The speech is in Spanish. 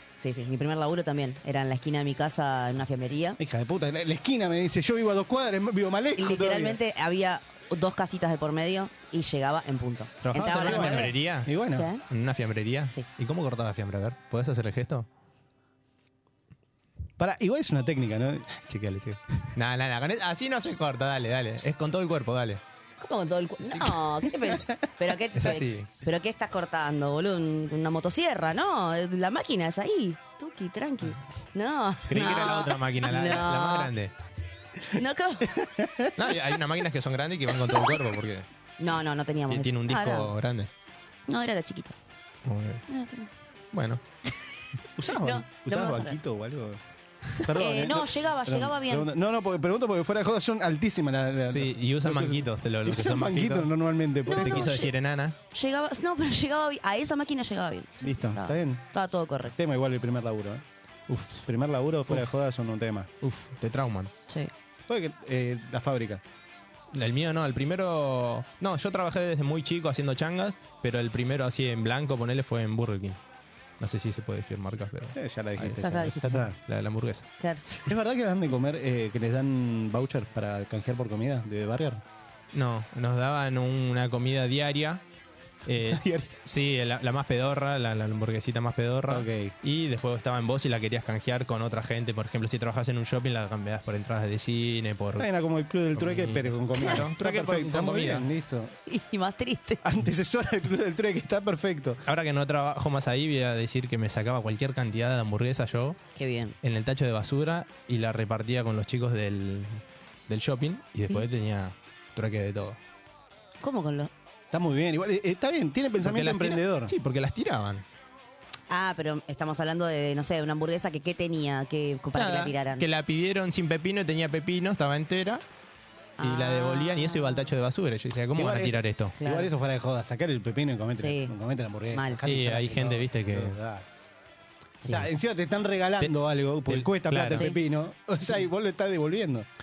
Sí, sí, mi primer laburo también. Era en la esquina de mi casa, en una fiambrería. Hija de puta, la, la esquina me dice, yo vivo a dos cuadras, vivo mal lejos todavía". Literalmente había dos casitas de por medio y llegaba en punto. ¿Trabajabas Entraba en una a las nueve. fiambrería? Y bueno, ¿Sí? ¿En una fiambrería? Sí. ¿Y cómo cortaba fiambre? A ver, ¿podés hacer el gesto? para, Ah, igual es una técnica, ¿no? Chequeale, chequeale. Nah, nah, nah, con el- así no se corta, dale, dale. Es con todo el cuerpo, dale. ¿Cómo con todo el cu- No, ¿qué te pensás? ¿Pero qué, Es así. ¿Pero qué estás cortando, boludo? Un- Una motosierra, ¿no? La máquina es ahí. Tuki, tranqui. No. Creí no, que era la otra máquina, la, la- no, la más grande. No, ¿cómo? No, hay hay unas máquinas que son grandes y que van con todo el cuerpo porque no, no, no teníamos. ti- eso. tiene un disco Ah, no. grande. No, era la chiquita. Bueno, ¿Usabas, No, no ban- me usabas vas a banquito o algo? Perdón, Eh, no, llegaba, llegaba bien. pregunta- no, no, porque pregunto porque fuera de joda son altísimas las... las- sí, y usan manguitos, lo, lo que Usan son manguitos. banquitos normalmente. por No, Te eso. no, quiso yo- decir enana. Llegaba, no, pero llegaba bien. A esa máquina llegaba bien. Sí, sí, Listo, estaba- está bien. Estaba todo correcto. Tema igual el primer laburo, ¿eh? Uf, Primer laburo fuera de joda son un tema. uf, te trauman. Sí. Puede que eh, la fábrica. El mío no, el primero... No, yo trabajé desde muy chico haciendo changas, pero el primero así en blanco, ponele, fue en Burger King. No sé si se puede decir marcas, pero... Eh, ya la dijiste. Ya la Ya dijiste. está. La, la hamburguesa. Claro. ¿Es verdad que dan de comer, eh, que les dan vouchers para canjear por comida de barrio? No, nos daban una comida diaria. eh, sí, la, la más pedorra, la, la hamburguesita más pedorra. Ok. Y después estaba en vos y la querías canjear con otra gente. Por ejemplo, si trabajas en un shopping, la cambiás por entradas de cine, por... Era como el club del trueque, Comida. pero con comida. Claro, Está trueque con- con perfecto, está muy comida. bien, listo. Y, y más triste. Antecesora del club del trueque, está perfecto. Ahora que no trabajo más ahí, voy a decir que me sacaba cualquier cantidad de hamburguesa yo Qué bien. en el tacho de basura y la repartía con los chicos del, del shopping. Y después tenía trueque de todo. ¿Cómo con los.? Está muy bien, igual, eh, está bien, tiene Porque pensamiento las tira- emprendedor. Sí, porque las tiraban. Ah, pero estamos hablando de, no sé, de una hamburguesa que qué tenía que, para que Nada, la tiraran. que la pidieron sin pepino, tenía pepino, estaba entera. Y la Ah. devolvían y eso iba al tacho de basura. Yo decía, ¿cómo Igual van a es- tirar esto? Claro. Igual eso fuera de joda, sacar el pepino y comete, Sí. comete la hamburguesa. Mal. dejate Sí, echar la hay pelota, gente, viste, que- verdad. O Sí. sea, encima te están regalando algo, porque te- cuesta claro. plata el Sí. pepino. O sea, y vos lo estás devolviendo.